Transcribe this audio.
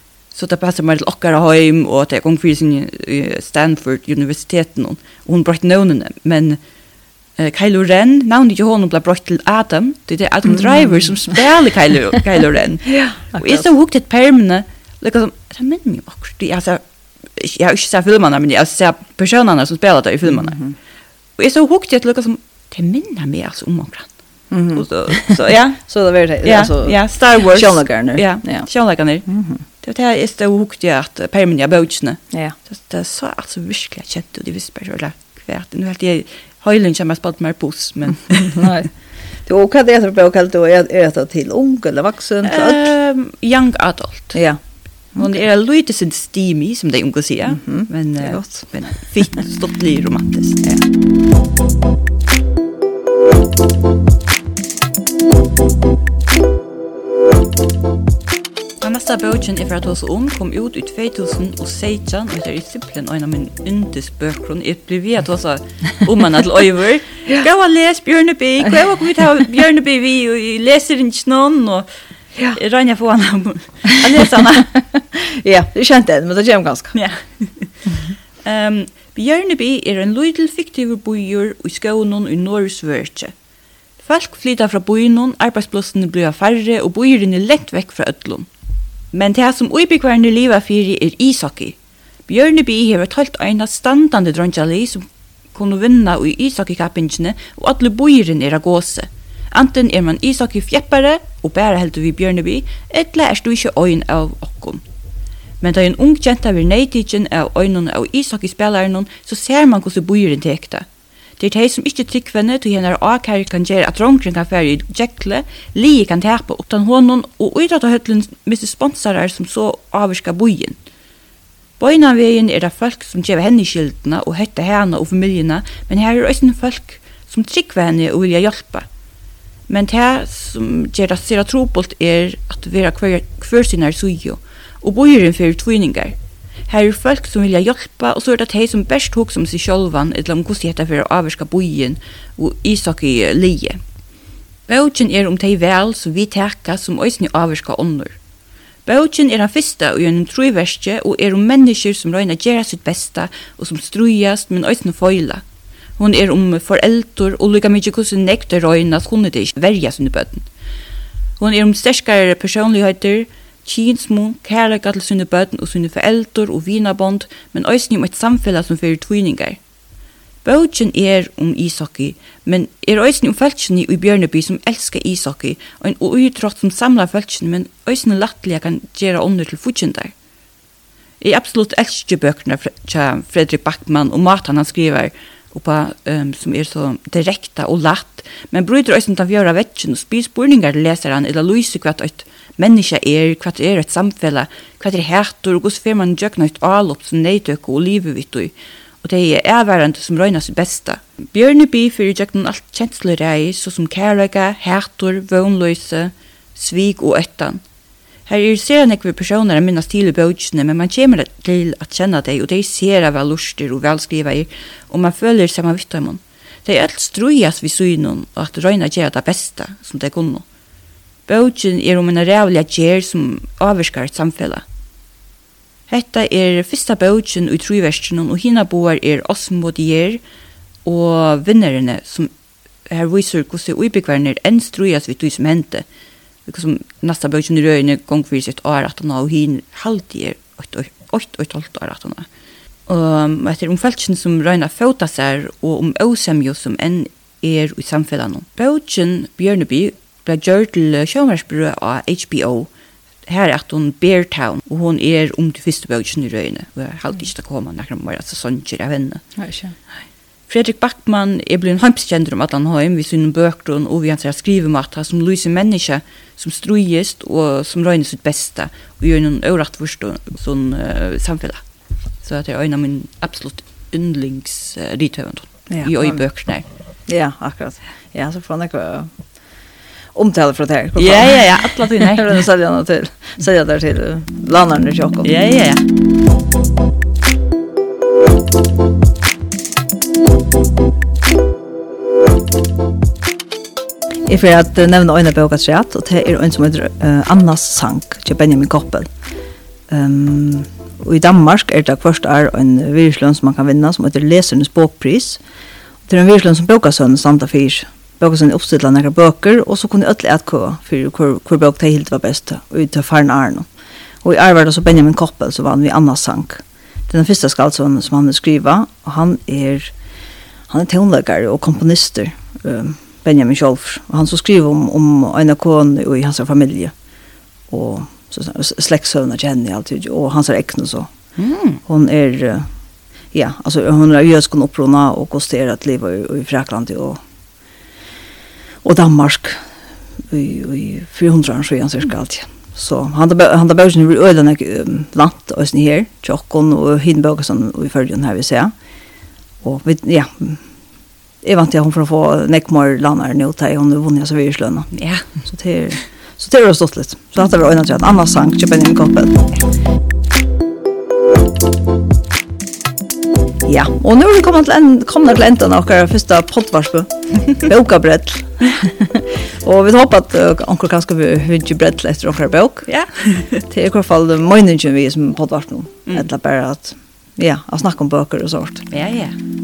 Så det passar mig till åkara hem och till gång för sin Stanford universiteten og hun bröt navnene, men uh, Kylo Ren namn ju hon ble bröt til Adam det er Adam Driver som spiller Kylo Kylo Ren. ja. og jeg så hooked at permanent liksom det men meg akkurat, jeg, altså, jeg har ikke sett filmene, men jag ser personene som spiller det i filmene. Mm -hmm. Og jeg så hooked at liksom det minner meg altså om akkurat. Mm -hmm. så, så ja, så det var det. Ja, alltså, ja, Star Wars. Sean Ja, Ja, Sean Mm -hmm det var det jeg stod og hukte at permen jeg bøtjene. Ja. Det, det så altså virkelig kjent, og de visste bare eller kvært. Nå helt jeg, høylen kommer spalt mer pos, men... Nei. Du, og hva er det for bøk, du er det til ung eller vaksen? Um, young adult. Ja. Hon är lite sin steamy som det unga säger, men men fint stått stort romantiskt. Ja. mesta bøkjen jeg får ta oss om kom ut i 2016, og det er i simpelthen en av min yndes bøkron. Jeg blir vi at også om man er til øyver. Gå og les Bjørneby, gå og kom ut av Bjørneby, vi leser ikke noen, og jeg regner på henne. Jeg leser henne. ja, du kjente den, men det kommer ganske. Ja. um, Bjørneby er en lydel fiktiv bøyer i skånen i Norgesvørtje. Folk flyter fra bøyen, arbeidsplassene blir færre, og bøyeren er lett vekk fra ødlån. Men det som uibikvarne livet fyrir er ishockey. Bjørneby hever talt eina standande dronjali som kunne vinna i ishockeykappingene og alle boiren er av gåse. Anten er man ishockey-fjeppare, og bæra heldur vi Bjørneby, etla er du ikkje øyn av okkom. Men da en ung jenta vir neitikken av øynene av ishockeyspelaren, så ser man hvordan boiren tekta. Det er de som ikke tryggvende til henne avkær kan gjøre at rongren kan fære i djekle, li kan tepe utan hånden, og uidrat av høtlen miste sponsorer som så avvirka bojen. Bøynavegin er det folk som gjør henne i skyldene og høtte henne og familiene, men her er også folk som tryggver henne og vilja hjelpe. Men det som gjør det sira trobult er at vi er hver, hver sin er sujo, og bøyren for tviningar. Her er folk som vilja hjelpa, og så er det de som best tok som seg sjølvan, eller om hvordan det for å avvarska bojen og isak i lije. Bøtjen er om de vel som vi teka som òsni avvarska ånder. Bøtjen er den fyrsta og gjennom trøyverstje og er om mennesker som røyna gjerra sitt besta og som strujast, men òsni føyla. Hon er om foreldur og lukka mykje hvordan nekter røyna at hun er verja sinne bøtten. Hon er om sterskare personligheter, kinsmo, kærleika til sine bøten og sine foreldre og vinabond, men òsni om et samfella som fyrir tviningar. Bøtjen er om ishockey, men er òsni om fæltsjeni i Bjørneby som elskar ishockey, og en uitrott som samlar fæltsjeni, men òsni lattelig kan gjera ånder til futsjendar. Jeg absolutt elsker bøkene fra Fredrik Backman og matan han skriver, oppa um, som er så direkta og latt, men bryter òsni å gjøre vetsjen og spyr spurningar til leseren eller lyser kvart eit menneske er, hva er et samfella, hva er hættur, og hvordan får man gjøkna et alup som neidøk og livevittu, og det er avværende som røyna sitt besta. Bjørne by fyrir gjøkna alt kjenslerei, så som kærlega, hættur, vøgnløyse, svig og ettan. Her er ser nekve personer minna stil i bøtjene, men man kommer til at kjenna deg, og de ser av lustir og velskriver, og man føler seg man vitt av mun. De er alt strujas vi synen, og at røyna gjør det beste som de kunne. Bøtjen er om en rævlig gjer som avvirskar et samfella. Hetta er fyrsta bøtjen i truverskjene, og hina boar er Osmodier og vinnerne som her viser hvordan uibyggverne er enn strujas vidt du som hente. Som nasta bøtjen i røyne gong fyrir sitt år at han og hin halvdi er 8 og 12 år at han Og etter om feltjen som røyna fauta seg og om ausemjo som enn er i samfellan. Bøtjen Bjørneby ble gjort til sjøversbrød av HBO. Her er at hun Beartown, og hun er om til første bøkken i røyene. Og jeg halte ikke til å komme nærmere om at sånn av henne. Nei, ikke. Fredrik Backman er blevet heimskjent om Atlanheim ved sin bøkgrunn og vi har skrivet om at han som lyser mennesker som strøyest og som røyner sitt beste og gjør noen øvrigt forst og sånn uh, samfunnet. Så det er en av min absolutt yndlingsritøvende uh, ja, i øyebøkene. Ja, akkurat. Ja, så får han ikke omtale fra det Ja, ja, ja, alla tiden nei. Jag säljer något til? Säljer der til landerne i Tjockholm. Ja, ja, ja. Jeg får at nevne øyne på åkets og det er en som heter uh, Annas sang, til Benjamin Koppel. Um, og i Danmark er det først er en virslønn som man kan vinna, som heter Lesernes bokpris. Det er en virslønn som bokasønnen Santa Fyrs, bøker som oppstiller noen bøker, og så kunne alle etkøve for hvor, hvor bøk det helt var best, og ut til faren Arno. Og i Arvard så Benjamin Koppel, så var han vi Anna Sank. Den første skaldsånden som han skriva, og han er, han er tonleggere og komponister, um, Benjamin Kjolf. Og han så skriver om, om en av og i hans familie, og slektsøvner til henne alltid, og hans er ekne så. Mm. Hon er, ja, altså hon er jøsk opprona og kosterer at i, i Frakland og og Danmark i, i 400 år siden cirka alt. Så han han bøkken i øyne ölen og sånn her, tjokken og och bøkken som vi følger her vi ser. Og vi ja jeg vant til hun for å få Neckmar landar nå til hun nu vunnit så vi. Ja, så det er så det er stått litt. Så dette var øyne til en annen sang, Chipin Coppel. Ja. Ja, og nå er vi kommet til, en, kommet til enden av dere første poddvarsbu. Boka brett. og vi håper at dere kanskje vi høre brett etter dere bok. Ja. til i hvert fall møyningen vi som poddvarsbu. Mm. Eller bare at, ja, å snakke om bøker og sånt. Ja, ja.